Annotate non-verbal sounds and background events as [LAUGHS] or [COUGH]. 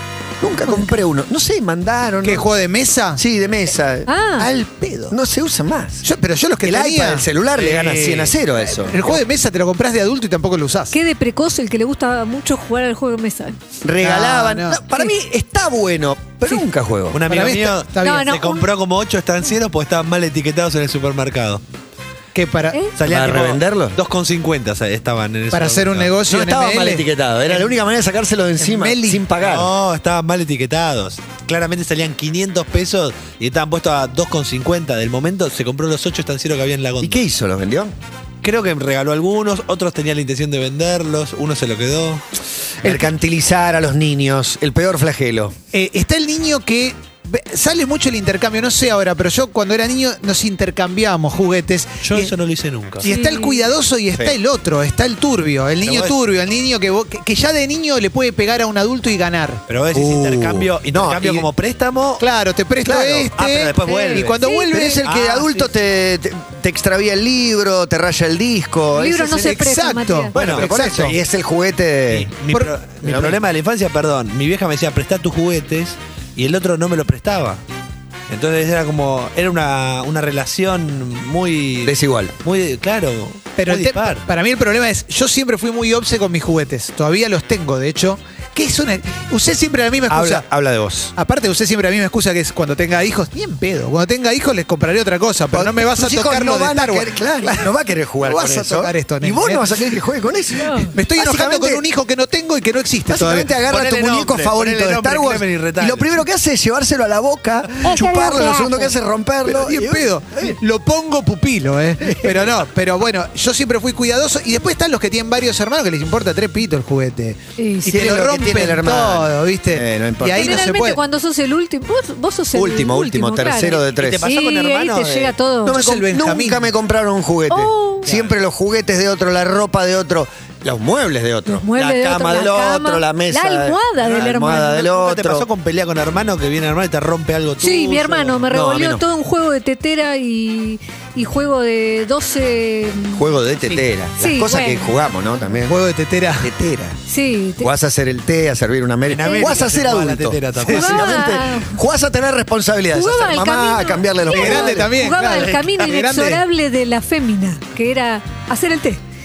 Nunca compré uno. No sé, mandaron. ¿Qué no- juego de mesa? Sí, de mesa. Ah. Al pedo. No se usa más. Yo- pero yo los que el tenía- iPad, el celular le gana Sí. 100 a 0 a eso. El juego de mesa te lo compras de adulto y tampoco lo usás. Qué de precoz el que le gusta mucho jugar al juego de mesa. Regalaban. No, no. No, para Sí. mí está bueno, pero nunca juego. Un amigo Para mí mío está- está No, bien. no. se compró como ocho estancieros porque estaban mal etiquetados en el supermercado. Que para, ¿Eh? Salían ¿Para tipo revenderlos? 2,50 sa- estaban en el para hacer un supermercado. negocio No en Eh, estaba ML, mal etiquetado. Era la única manera de sacárselo de encima Meli. sin pagar. No, estaban mal etiquetados. Claramente salían 500 pesos y estaban puestos a 2,50. Del momento se compró los ocho estancieros que había en la ¿Y góndola. qué hizo? ¿Los vendió? Creo que regaló algunos, otros tenían la intención de venderlos, uno se lo quedó. Mercantilizar a los niños. El peor flagelo. eh, está el niño que ve- sale mucho el intercambio, no sé ahora, pero yo cuando era niño nos intercambiábamos juguetes. Yo y, eso no lo hice nunca. y está el cuidadoso y está Sí. el otro, está el turbio, el niño vos- turbio, el niño que, vos- que- que ya de niño le puede pegar a un adulto y ganar. Pero vos decís Uh, intercambio, no, intercambio y- como préstamo. Claro, te presto Claro. este. Ah, pero después vuelve. Y cuando Sí. vuelve Pero es el que Ah, de adulto sí. te, te- te extravía el libro, te raya el disco. El libro Ese no es se presta, exacto. Matías. Bueno, pero por Exacto. eso. Y es el juguete. Mi, mi Por- pro- mi la- problema de la infancia, perdón, mi vieja me decía, prestá tus juguetes y el otro no me lo prestaba. Entonces era como, era una, una relación muy... Desigual. Muy, claro, Pero muy el te- dispar. para mí el problema es, yo siempre fui muy obse con mis juguetes. Todavía los tengo, de hecho. Que es una. Usé siempre la misma excusa. Habla, habla de [LAUGHS] vos. Aparte, usé siempre la misma excusa que es cuando tenga hijos, ni en pedo. Cuando tenga hijos les compraré otra cosa, pero no me vas a Tus hijos tocar no lo de van a Star Wars. querer- claro, no va a querer jugar No con vas a eso. tocar esto, y nene. vos no vas a querer que juegue con eso. Me estoy enojando con Básicamente- un hijo que no tengo y que no existe todavía. Básicamente agarra Ponele tu muñeco nombre, favorito ponele de nombre, Star Wars Clemen y y, Retal. lo primero que hace es llevárselo a la boca, chuparlo, lo segundo que hace es romperlo. Pero ni en y- pedo. Lo pongo pupilo, ¿eh? Pero no, pero bueno, yo siempre fui cuidadoso. Y después están los que tienen varios hermanos que les importa tres pitos el juguete. Y Y, sí. te Tiene lo lo que tiene rompen el hermano. todo, ¿viste? Eh, no importa. y ahí no se Generalmente puede. cuando sos el último, vos, vos sos el Último, último, último, claro. tercero de Y tres. te pasó sí, con hermano ahí te de- llega todo. No me Sos el comp- Benjamín. nunca me compraron un juguete. Oh. Siempre los juguetes de otro, la ropa de otro, los muebles de otro. Los muebles de la otro, cama la del otro, cama, la mesa. la almohada del la hermano. almohada del ¿Nunca otro. te pasó con pelea con hermano que viene hermano y te rompe algo tuyo? Sí, mi hermano me No, a mí revolvió no. todo un juego de tetera y, y juego de 12. Juego de tetera. Sí, Las cosas bueno. que jugamos, ¿no? También. Juego de tetera. tetera. Sí, te- Jugás a hacer el té, a servir una En merienda. América Jugás a se ser jugaba la adulto. tetera también. Básicamente, Jugaba- jugás a tener responsabilidades. A jugaba ser al mamá, camino. a cambiarle los Claro, pañales. grande también, Jugaba claro. el camino De grande. inexorable de la fémina, que era hacer el té.